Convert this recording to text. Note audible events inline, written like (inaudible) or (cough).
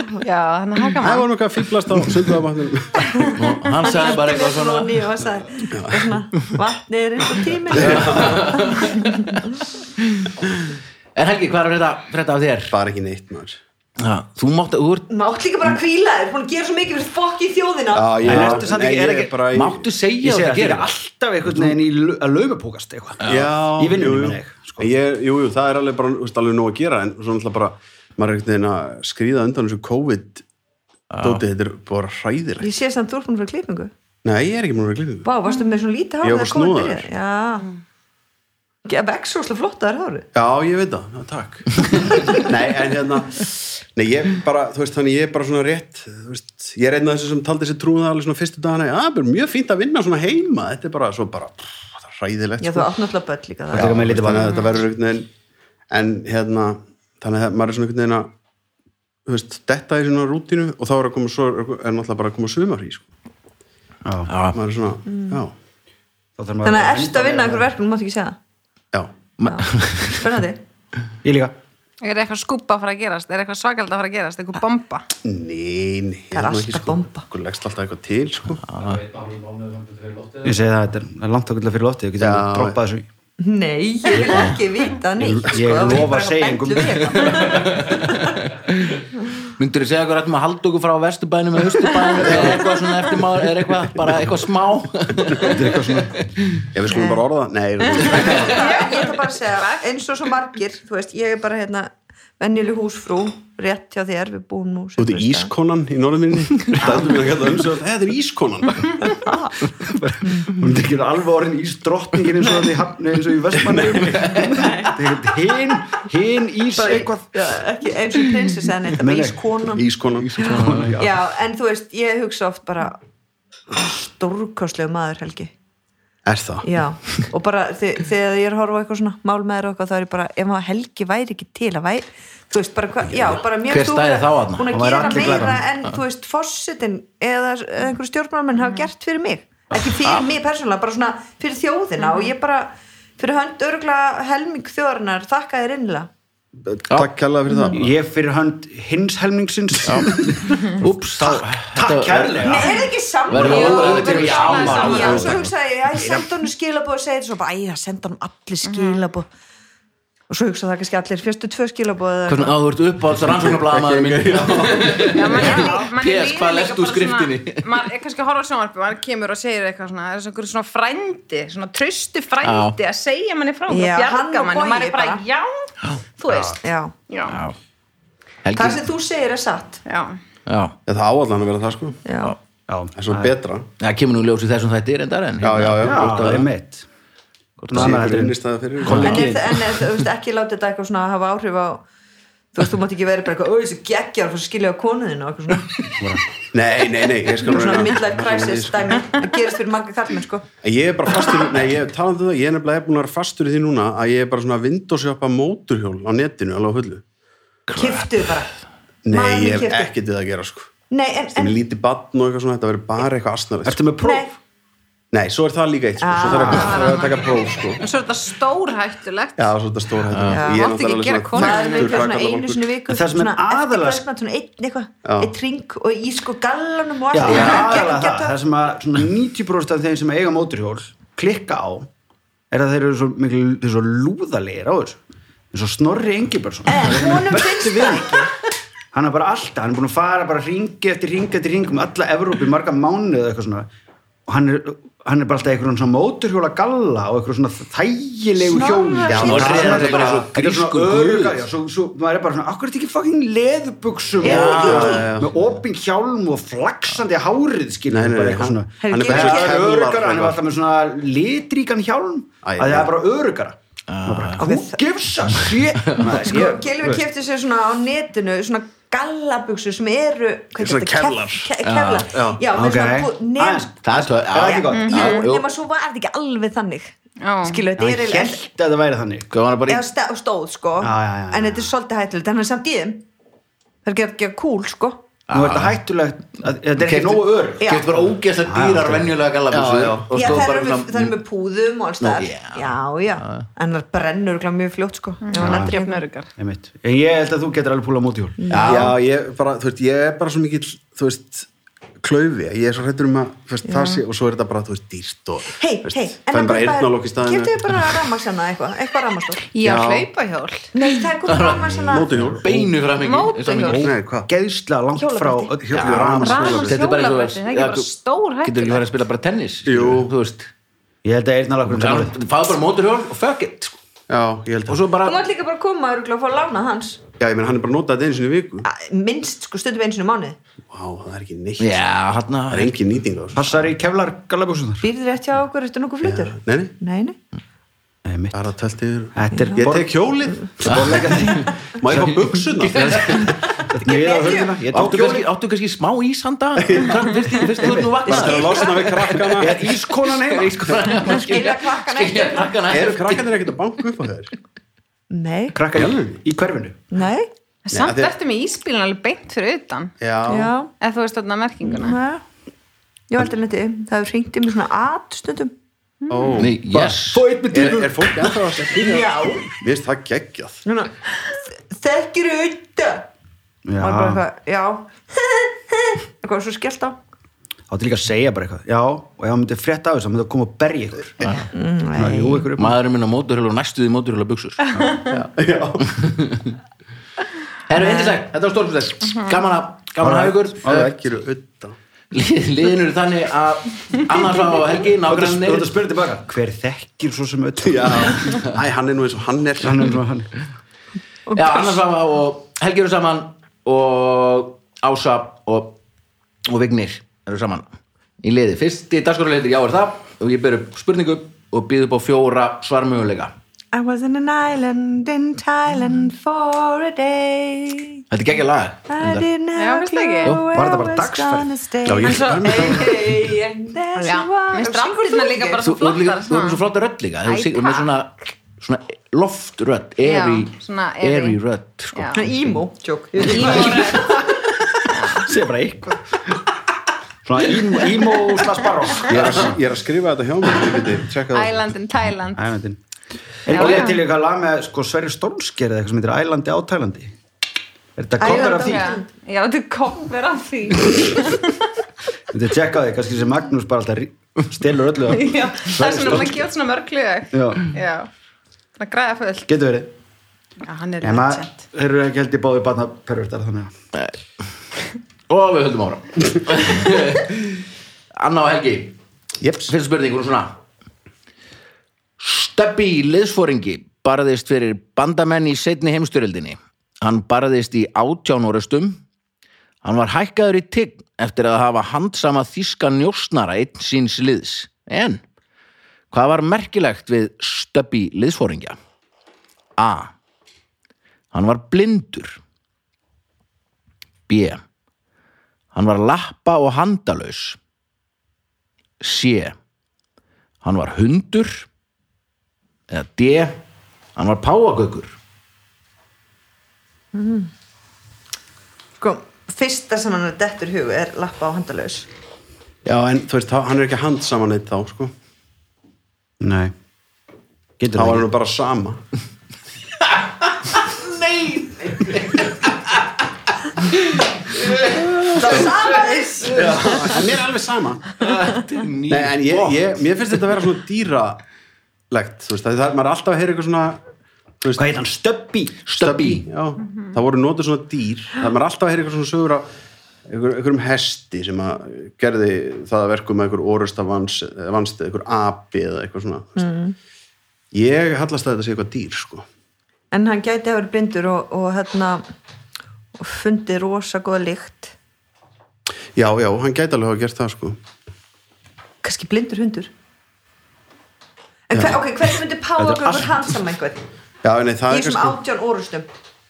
Já, þannig að haka Það maður var nokkað að fýblast á sundlöðabatnum og hann sagði bara eitthvað svona Ný og sagði, eitthvað svona, vatnið er eins og tíminn en Helgi, hvað er þetta frétta af þér? Bara ekki neitt maður Ha, þú mátt, þú ert, Mátt líka bara kvíla þér, hún gerir svo mikið fyrir fokki þjóðina Já, ég, En ertu samt nei, ekki- er ég ekki- bara í- máttu ég segja að segi að það þetta er gerir alltaf einhvern veginn í lau- að laumupókast eitthvað Já, í vinnunni jú, jú. minni sko. En ég, jú, jú, það er alveg bara þú veist, alveg nóg að gera en svona alltaf bara maður er einhvern veginn að skríða undan þessu COVID dóti, þetta er bara hræðilegt Ég sé samt þú ert búin fyrir klippingu Nei, ég er ekki múin að glifja Bá, varstu með svona lítið hár Ég þegar var COVID snúðaður. byrjaði? Já Ég vekk svo slá flott að það er hárið Já, ég veit það, já, takk (laughs) Nei, en hérna Nei, ég bara, þú veist, þannig ég er bara svona rétt þú veist, ég er einn af þessu sem taldi sér trúða alveg svona fyrstu dagana, já, bara mjög fínt að vinna svona heima, þetta er bara svo bara pff, það er hræðilegt sko. Já, þú átt náttúrulega börn líka það Já. Tekur mig lítið þannig að þetta verður einhvern veginn en hérna, þannig að maður er svona einhvern veginn að þú veist, detta í svona rútínu og þá er að koma svo er náttúrulega bara að koma sumarhrí sko. Já. Já, maður er svona, Mm. já, Þá þarf maður Þannig að bara erst að vinna einhver verkefni, mátt ekki segja já (laughs) það Spennandi Ég líka Er eitthvað skúpa að fara að gerast? Er eitthvað svakald að fara að gerast? Eitthvað bomba? Nei, nei, Það er hérna alltaf sko. bomba. Okkur leggst alltaf eitthvað til sko. Ég segi það, þetta er- það er langt okkurlega fyrir loftið Ég geti Já. að droppa þessu í- Nei, ég vil ekki vita neitt Ég- ég það lofa er bara segjum. bellu við eitthvað. myndir þú segja eitthvað rættum að halda okkur frá vesturbænum eða austubænum eða eitthvað svona eftirmáður eða eitthvað, bara eitthvað smá Þetta er eitthvað svona ef við skulum bara orða, (laughs) nei, nei Ég ég ætla bara að segja, eins og svo margir Þú veist, ég er bara hérna venjuleg húsfrú, rétt hjá þér Við búum nú Þú ert ískonan í (laughs) norðminni Dættum við að kalla um sig að þetta er ískonan Hún er ekki alveg orðin ísdrottningin eins og það í hafni eins og í vestmanni (laughs) Þetta er hinn, hinn ís eitthvað Já, ekki eins og prinsessa en þetta Nei, nei. með ískonan Ískonan já, en þú veist, ég hugsa oft bara stórkostlegu maður helgi Er það? já, og bara þi- þegar ég er að horfa á eitthvað svona mál með þér og eitthvað, þá er ég bara ef maður helgi væri ekki til að væri þú veist, bara hvað, já, bara mér Hver þú stæði vera- þá þarna? búin Það að væri gera allir meira glæran. en þú veist, fossetin eða eða einhverju stjórnmálmenn hafa gert fyrir mig ekki Ah. fyrir mig persónulega, bara svona fyrir þjóðina og ég bara, fyrir hönd örgulega helming þjóðarinnar, þakka þér innlega Takk kærlega fyrir það Ég fyrir hönd hins helmingsins Úps, þá Takk kærlega Nei, er það ekki saman? Verður það Jú, óauðvitað verður í saman, ámar? Já, svo hugsaði ég, ég sendi honum skilabóð og segi þetta svo bara, æ, ég sendi honum allir skilabóð og svo hugsaði það kannski allir fyrstu tvö skilabóð eða- Hvernig að þú ert uppáhalds rannsóknarblæðamaður minn Já, mann er lí- manni PS, líður hvað líka lestu úr bara skriftinni? svona- maður er kannski að horfa á sjónvarpi maður kemur og segir eitthvað svona það er svona, svona frændi, svona tröstu frændi að segja manni frá, Já, að hann bjarga og manni og maður Bogi er bara, bara. já, þú veist Já, já, það Helgi, sem þú segir er satt já, já Það áallan að vera það sko Já, Það er svona betra Það kemur nú í ljós í þessum þætti reyndar en Já, já, já, Já, það er mitt Það sé ykkur innistæða fyrir en er það- en er það- þú veist, ekki láta þetta eitthvað svona hafa áhrif á þú veist, þú mátt ekki verið bara eitthvað, ó, þessi geggjar fyrir að skilja á konuðinu og eitthvað svona, Nei, nei, nei, ég skal eitthvað svona reyna- midlife crisis dæmi, það gerist fyrir marga kallmenn, sko En Ég er bara fastur, nei, ég talandi um það, ég er nefnilega búin að vera fastur í því núna að ég er bara svona að vindósjöpa móturhjól á netinu alveg á hullu. kiftuð bara Maður Nei, ég keypti. hef ekkert við að gera sko. Nei, en, Sem er en lítið batn og eitthvað svona, þetta verður bara eitthvað asnalegt. sko. Ertu með nei, próf? Nei, svo er það líka eitt sko, svo þarf að, Ah. þarf að taka próf sko. en svo er þetta stórhættulegt Já, svo þetta er stóra hættu. Ah. Já, mátti ekki gera konur. maður Þú virkar svona einu sinni í viku En það sem er svona aðalega- eftir kvöldmat, svona einn Já. eitthvað eitt ring og í sko gallanum og Já, allt það er Gegn- aðalega það, gegn- það sem að svona 90% af þeim sem eiga móturhjól klikka á er að þeir eru svo, miklu, þeir eru svo lúðalegir á þessu eins og Snorri Engilbertsson en honum finnst það ekki hann er bara alltaf, hann er búin að fara bara ringi eftir ringi eftir ringi um alla Evrópi marga mánuði eða eitthvað svona og hann er, hann er bara alltaf einhverjum svona móturhjóla galla og einhverjum svona þægilegu Snorri hjóli Já, Snorri er náttúrulega bara svo Þetta er svona grískur öruga- guð. já, svo, svo maður er bara svona, akkur er þetta ekki fucking leðubuxum Já, og, já, já. með oping hjálm og flaksandi hárið skilur Nei, nei, bara nei, eitthvað hann, svona hann er Herregud, bara ég- svo Það er kevlar, örugara, hann er eitthvað. alltaf með svona litríkan hjálm Æ, Ah. að það er bara örugara Maður bara, Ok, Who það- gives a shit Maður, sko, ég- Gilvi kefti sér svona á netinu svona gallabuksu sem eru hvað Svona þetta, kef- kevlar. ke- kevlar já. já, með svona Ok. bú- nema Aðeins- Það er Það er það ekki gott. já, Já, jú. nema svo var þetta ekki alveg þannig Já. skilu, Já, þetta er ég eiginlega- held að það væri þannig Hvað var það bara eða í sta- stóð sko Já, já, já, já. en þetta er svolítið hættilegt, en hann er samt í þeim það er ekki að gera cool sko Nú er þetta hættulegt, að- þetta er ekki Keyptu- nógu ör Já. Keyptu bara ógeðslega dýrar venjulega Já, já. gallabúsur og Já, stóð það bara eru með, svona- það eru með púðum og alls þar já. Já, já, en það brennur örugglega mjög fljótt sko Já, hann er jafn drifnur örugar Einmitt. En Mm. ég held að þú getur alveg púla á móti hjól Já, ég, bara, þú veist, ég er bara svo mikill, þú veist, klaufi ég er svo hrættur um að þú veist, það sé og svo er þetta bara, þú veist, dýrt og hei, þú veist, hei, það er bara eyrnalokk í staðinu getur þið bara rafmagsana eitthvað, eitthvað rafmagsstól Ég á Já. hlaupahjól nei, það er komið rafmagsana mótuhjól beinu fram Mótorhjól. Nei, hvað? geðsla langt frá Hjólabretti. öll hjóla Rafmagnshjólabretti. Rafmagnshjólabretti, Þetta er bara eins og- það er ekki bara stór getur ekki hættulegt. farið að spila bara tennis Jú. þú veist Ég held að eyrnalakkurinn sé málið. fáðu bara móturhjól og fuck it sko. Já, ég held og að svo bara þú mátt líka bara koma örugglega, og fá að lána hans Já, ég meina, hann er bara að nota þetta einu sinni í viku Vá, Að- minnst, sko, stundum einu sinni í mánuði það er ekki neitt já hann Það er engin nýting á þessu Passar í kevlar galabúsunar býrðir rétt hjá okkur, ertu nokkuð flutur Nei, nei, nei, nei, Nei, mitt bara tælt yfir Þetta er Ég borg- tek hjólið Borleika því Má ég fá buksuna? Ég er á hörðina Ég tók áttu kannski, hjólið áttu kannski smá ísanda fyrst fyrst þú ert nú Það er vaknað að losna við krakkana Ég er ískonan heima Ískonar. skilja krakkan ekki krakkana Eru krakkanir ekkert að banka upp á þeir? nei, Krakka í, í hverfinu nei, Samt þeir- ertu með íspílun alveg beint fyrir utan já Ef þú veist þarna merkinguna nei ég heldur leti, það hefur hringt í mig svona at stundum Ó. Nei, yes. eitt með Er, er fólk ennþá að segja Já. Mér finnst það geggjað núna, þekkir auðvita og er bara Já, eitthvað, já (laughs) eitthvað svo skellt á áttu líka að segja bara eitthvað Já, og ef hann myndi frétta af þessu, hann myndi að koma og berja ykkur Mm, Svona, Jú, ykkur upp maðurinn minn á móturhjól og næstuði móturhjól að buksur Já. herru, eindislegt, þetta var stórkustætt gaman að, gaman að hafa ykkur Eh, Það er ekki auðvitað Lið- liðin eru þannig að annars á Helgi, Þú ert að nágrannir spyrja tilbaka Hver þekkir svo sem öll Já. Æ, hann er nú eins og hann er Hann er svona hann Já, annars Svava og Helgi eru saman og Ása og, og Vignir eru saman í liði. Fyrsti dagskoruleitir, já er það og ég ber upp spurningu og býð upp á fjóra svarmöguleika. I was on an island in Thailand for a day Þetta er geggja lag. I didn't Já, have a finnst það ekki? clue Jú, where var þetta I bara was dagsferð? gonna stay Já, ég En svo, dæmi það. hey, hey, and there she Já, was. mér finnst Og syngur raflýsna þú líka ekki? bara Þú, þú, ert líka, Flottar, sko. þú erum svona. svo flott rödd líka. Æ, Þú syngur með takk. svona, svona loftrödd, eri, Já, svona airy. eri rödd. Sko. Já. Svona Emo, tjók Ímóra Segja bara eitthvað Svona ím- ímó slags barokk ég er, að, ég er að skrifa þetta hjá mér Ég geti tjekkað það Island in Thailand Ælendin Er Já, ekki já. til eitthvað lag með sko, Sverri Stormsker eða eitthvað sem heitir Ælandi á Tælandi Er þetta Æland komur á af því? Já, já, þetta er komur af því Þetta er tjekka á því, kannski sem Magnús bara alltaf rí- stelur öllu af. Já, Það er svona búin að gjóta svona mörg lög Já. Já Svona græða fullt Getur verið Já, hann er En maður, legend þeir eru ekki held í báði barna pervertar þannig að Og við höldum ára. (laughs) Anna og Helgi, Jeps fyrsta spurning, hún er svona Steppi liðsfóringi barðist fyrir bandamenn í setni heimstyrildinni hann barðist í átjánórastum hann var hækkaður í tigg eftir að hafa handsama þíska njósnara einn síns liðs en hvað var merkilegt við Steppi liðsfóringja A hann var blindur B hann var lappa og handalaus C. Hann var hundur eða D. Hann var páagaukur Sko, fyrsta sem hann er dettur hug er lappa á handalaus (laughs) Já, en þú veist, hann er ekki hand saman eitt þá sko. Nei Getur Þá það er ekki hann bara sama Það er samanleis En mér er alveg sama Nei, en ég, ég, mér finnst þetta að vera svona dýralegt Þú veist, það er maður er alltaf að heyra eitthvað svona Þú veist, Hvað heit hann? Stöbbi? Stöbbi Já, Mhm. það voru notuð svona dýr það maður alltaf að heyra eitthvað svona sögur af einhver, einhverjum hesti sem að gerði það að verkum með einhver orusta vans, eða vanstið, einhver api eða eitthvað svona mm. Mhm. ég hallast að þetta sé eitthvað dýr sko. En hann gæti að vera blindur og, og hérna og fundið rosa góða lykt já, já, hann gæti alveg að gert það sko. kannski blindur hundur En hver, ok, hvernig myndi páfa Þetta er okkur handsam einhvern? já, nei, það í er þessum kannski átján orustum